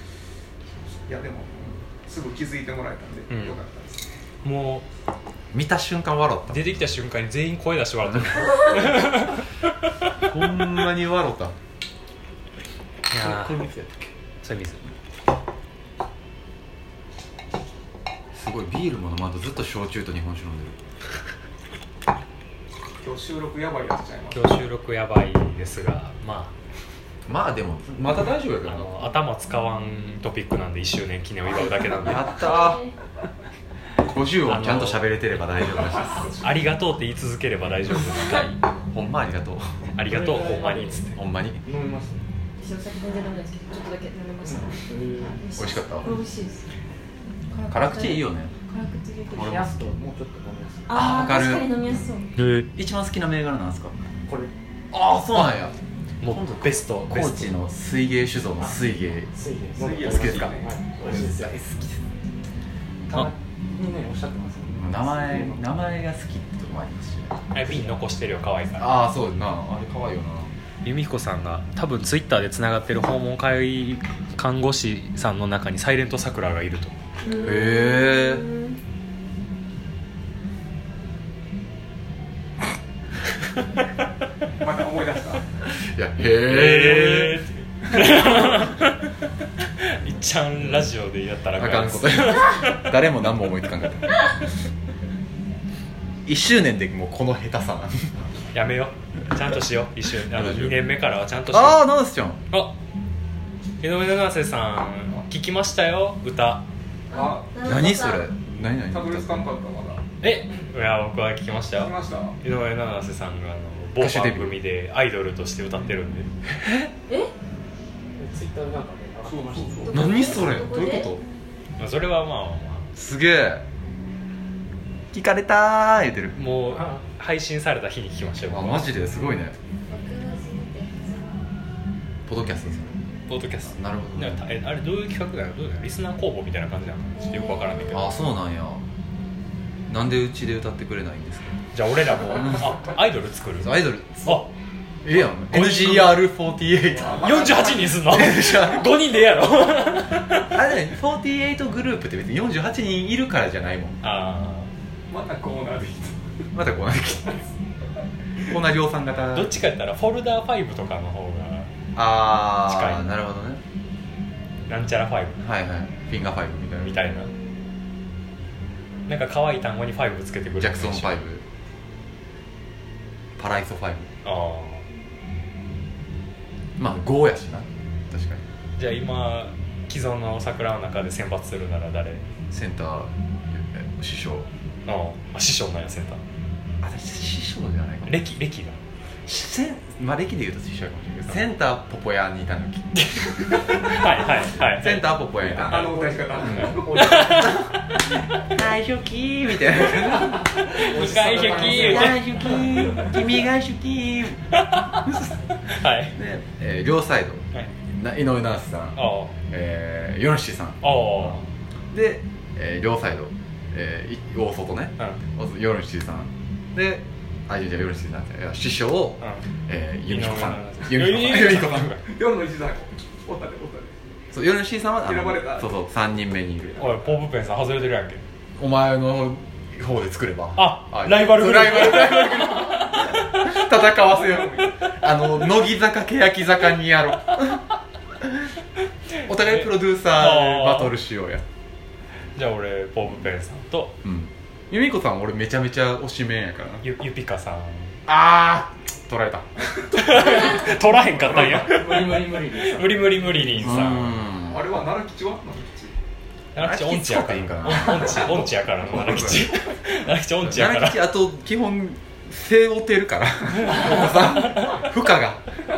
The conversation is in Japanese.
いやでもすぐ気づいてもらえたんで、うんよかったですねも見た瞬間笑っう出てきた瞬間に全員声出して笑ってるたほんまに笑ったいやーそれ水すごいビールも飲まんとずっと焼酎と日本酒飲んでる今日収録やばいやつちゃいます今日収録やばいですがままあでもまた大丈夫やああの頭使わんトピックなんで1周年記念を祝うだけなんでやったー50音ちゃんと喋れてれば大丈夫だしありがとうって言い続ければ大丈夫ほんまありがとうありがとうほんまにっつってほんまに飲みます私お酒全然飲んでないですけどちょっとだけ飲みましたえー美味美味しかったこれ美味しいです辛口いいよね辛口できる冷やすともうちょっと飲みますああわかある確かに飲みやすそう一番好きな銘柄なんですかこれああそうなんやもうベスト高ベス知の水芸酒造の水芸ついです水泳はい好きですか美味しいですよたまにねおっしゃってますよね名前名前が好きってとこもありますしねトあれ瓶残してるよ可愛いからああそうなあれ可愛いよな由美彦さんが多分ツイッターでつながってる訪問会看護師さんの中にサイレントさくらがいるとへーまた思い出したいやへええいっちゃんラジオでやったらあか んことや誰も何も思いつかんかった1周年でもうこの下手さなやめようちゃんとしよう一瞬あのラジオ2年目からはちゃんとしようああなんすちゃんあ井上七瀬さん聞きましたよ歌あ何それ何何たどり着かんかったまだえいや僕は聞きました聞きよました井上七瀬さんがあの某歌手番デビュー組でアイドルとして歌ってるんで えツイッターなんかね上がってましたそうそうどこで何それどどこうでいうこまあそれはまあまあまとすげえ聞かれたー言ってるあもう配信された日に聞きましたよあ僕はマジですごいねポドキャストですねポッドキャストなるほどなんかねえあれどういう企画なのどういうのリスナー公募みたいな感じなのちょっとよくわからないけあどあそうなんやなんでうちで歌ってくれないんですかじゃあ俺らもあアイドル作るアイドルあええやん NGR48 48人 すんの ?5 人でええやろ あれ ね48グループって別に48人いるからじゃないもんあまたコーナーできまたこうなこんな量産型あどっちかやったらフォルダー5とかの方がああ近いなるほどねなんちゃら5はいはいフィンガーファイブみたいなみたいななんか可愛い単語に5つけてくるジャクソンあ5パライソ5あまあ5やしな確かにじゃあ今既存の桜の中で選抜するなら誰センターえ師匠ああ師匠なんやセンターあ私師匠じゃないかも歴歴がセンまあ歴で言うと一緒かもしれないけどセンターポポヤにいたのきはいはいはい センターポポヤにいたあの歌い方大初期みたいな二回引き大初期君が初期はいで、えー両サイドはいな井上直樹さん、おうえー、ヨンシーさんおうで、えー両サイド、えーい大外ねうんヨンシーさんであいやいやヨンシーさんじゃないいや師匠、えー、ユミコさん井上尚弥ユミコさ ん夜の一座おったでおったでそうヨンシーさんはあの選ばれたそうそう3人目にいるうんおいポープペンさん外れてるやんけお前の方で作ればあいライバルグループそうライバルグループ戦わせようあの乃木坂欅坂 にやろうお互いプロデューサーバトルしようやじゃあ俺ポープペンさんとうん由美子さん俺めちゃめちゃ推しメンやからなゆゆぴかさんあー取られた取らへんかったんや 無理無理無理です無理無理無理りんさんんあれは奈良吉は奈良奈吉良吉オンチやから奈良吉使っていいんかオンチオンチやからな奈良 吉奈良吉オンチやか七ら吉あと基本背負って るからさ負荷が